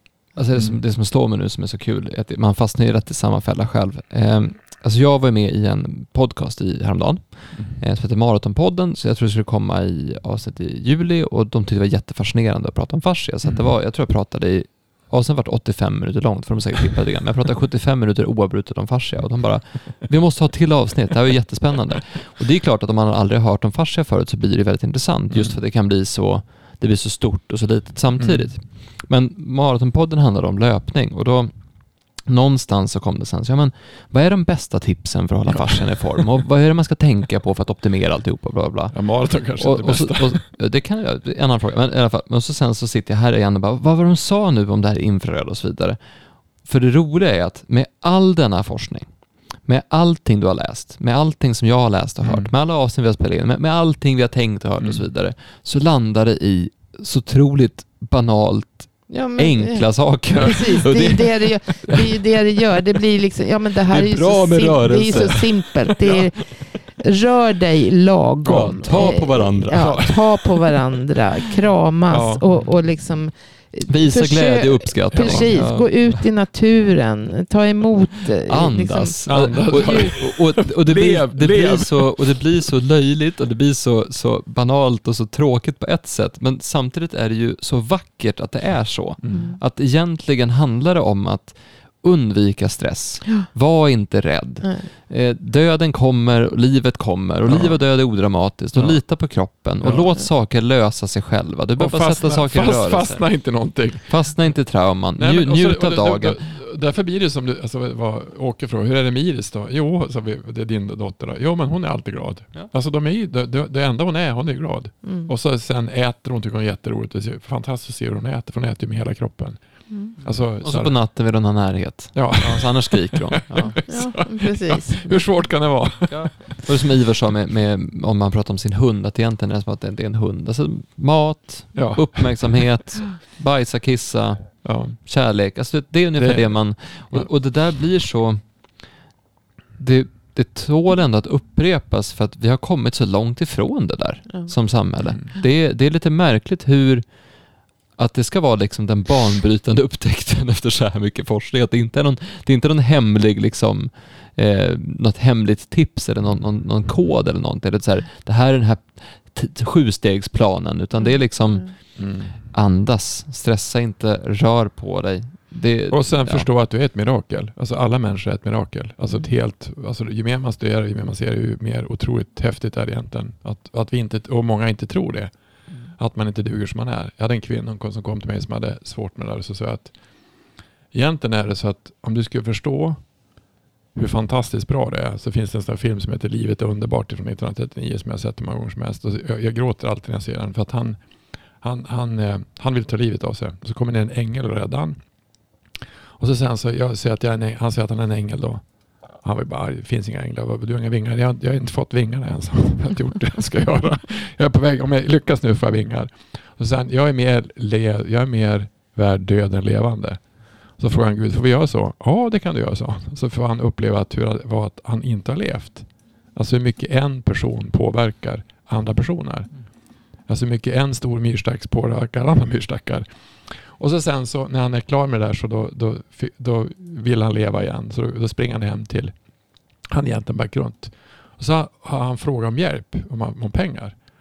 Alltså det, som, Mm. det som slår mig nu som är så kul är att man fastnar ju rätt i samma fälla själv. Eh, alltså jag var med i en podcast i häromdagen Mm. eh, som heter Maratonpodden, så jag tror det skulle komma i avsnitt i juli och de tyckte det var jättefascinerande att prata om fascia. Så att det Mm. var, jag tror jag pratade i, avsnittet vart 85 minuter långt, för de har säkert lite grann, men jag pratade 75 minuter oavbrutet om fascia och de bara, vi måste ha till avsnitt, det här är jättespännande. Och det är klart att om man aldrig har hört om fascia förut så blir det väldigt intressant, just Mm. för att det kan bli så, det blir så stort och så litet samtidigt. Men Maratonpodden handlar om löpning och då någonstans så kom det sen, så, ja, men, vad är de bästa tipsen för att hålla fascian i form och vad är det man ska tänka på för att optimera alltihopa? Bla, bla, bla. Ja, maraton kanske Och, inte och, är bästa. och, det kan jag, en annan fråga, men i alla fall, men så sen så sitter jag här igen och bara, vad var de sa nu om det här infraröda och så vidare? För det roliga är att med all denna forskning, med allting du har läst, med allting som jag har läst och hört, Mm. med alla avsnitt vi har spelat in, med, med allting vi har tänkt och hört och så Mm. vidare, så landar det i så otroligt banalt Ja, men, enkla eh, saker. Precis, det är det det gör. Det är ju det det gör. Det blir liksom, ja men det här Det är är, ju bra så, med sim- det är rörelse. så simpelt. Det är, Rör dig lagom. Ja, ta på varandra. Ja, ta på varandra. Kramas Ja. och, och liksom Visa försök- glädje och uppskattning. Precis, Ja. gå ut i naturen, ta emot. Andas. Liksom, Andas. Och, och, och, och, det, blir, det, så, och det blir så löjligt och det blir så, så banalt och så tråkigt på ett sätt. Men samtidigt är det ju så vackert att det är så. Mm. Att egentligen handlar det om att undvika stress. Ja. Var inte rädd. Eh, döden kommer, och livet kommer och Ja. liv och död är odramatiskt. Och Ja. lita på kroppen och Ja. låt saker lösa sig själva. Du behöver bara sätta saker i fast, rörelse. Fastna inte någonting. Fastna inte i trauman. Nej, Nju, men- och så- njut av och det- dagen. det- Därför blir det som du, alltså, vad Åke frågar, hur är det med Iris då? Jo, sa vi, det är din dotter då. Jo, men hon är alltid glad. Ja. Alltså de är det, det enda hon är, hon är glad. Mm. Och så sen äter hon, tycker hon är jätteroligt. Det är fantastiskt att se hur hon äter, för hon äter ju med hela kroppen. Mm. Alltså, Och så så på natten vill hon ha närhet. ja. Ja, så annars skriker hon. Ja. Ja, precis. Hur svårt kan det vara? Och det som Ivar sa med, med, om man pratar om sin hund, att egentligen är det som att det är en hund. Alltså mat, Ja. uppmärksamhet, bajsa, kissa, ja. kärlek. Alltså det, är ungefär det, Det- man... Och, och det där blir så... Det, det tål ändå att upprepas för att vi har kommit så långt ifrån det där Ja. som samhälle. Mm. Det, det är lite märkligt hur att det ska vara liksom den banbrytande upptäckten efter så här mycket forskning. Att det inte är någon, det är inte någon hemlig, liksom, eh, något hemligt tips eller någon, någon, någon kod eller någonting. Det, är så här, det här är den här sjustegsplanen, utan det är liksom Mm. Mm. andas, stressa inte, rör på dig. Det, Och sen ja. förstå att du är ett mirakel. Alltså alla människor är ett mirakel. Alltså ett Mm. helt, alltså ju mer man studerar, ju mer man ser, ju mer otroligt häftigt är det egentligen. Att, att vi inte, och många inte tror det. Att man inte duger som man är. Jag hade en kvinna som kom till mig som hade svårt med det där och så sa jag att egentligen är det så att om du skulle förstå hur fantastiskt bra det är så finns det en sån här film som heter Livet är underbart från 1939 som jag har sett hur många gånger som helst. Och jag, jag gråter alltid när jag ser den för att han, han, han, eh, han vill ta livet av sig. Så kommer det en ängel och räddar han. Och så säger han, så, jag säger att jag är en, han säger att han är en ängel då. Han var bara, det finns inga änglar, du har inga vingar. Jag, har- jag har inte fått vingarna än, så jag har inte gjort det jag ska göra. Jag är på väg, om jag lyckas nu får jag vingar. Och han, jag är mer, le, jag är mer värd död än levande. Så frågar han Gud, får vi göra så? Ja, det kan du göra, så. Så får han uppleva att, hur var att han inte har levt. Alltså hur mycket en person påverkar andra personer. Alltså hur mycket en stor myrstack påverkar andra myrstackar. Och så sen så när han är klar med det där så då, då, då vill han leva igen. Så då, då springer han hem till, han är egentligen bara runt. Och så har han frågat om hjälp, om, om pengar.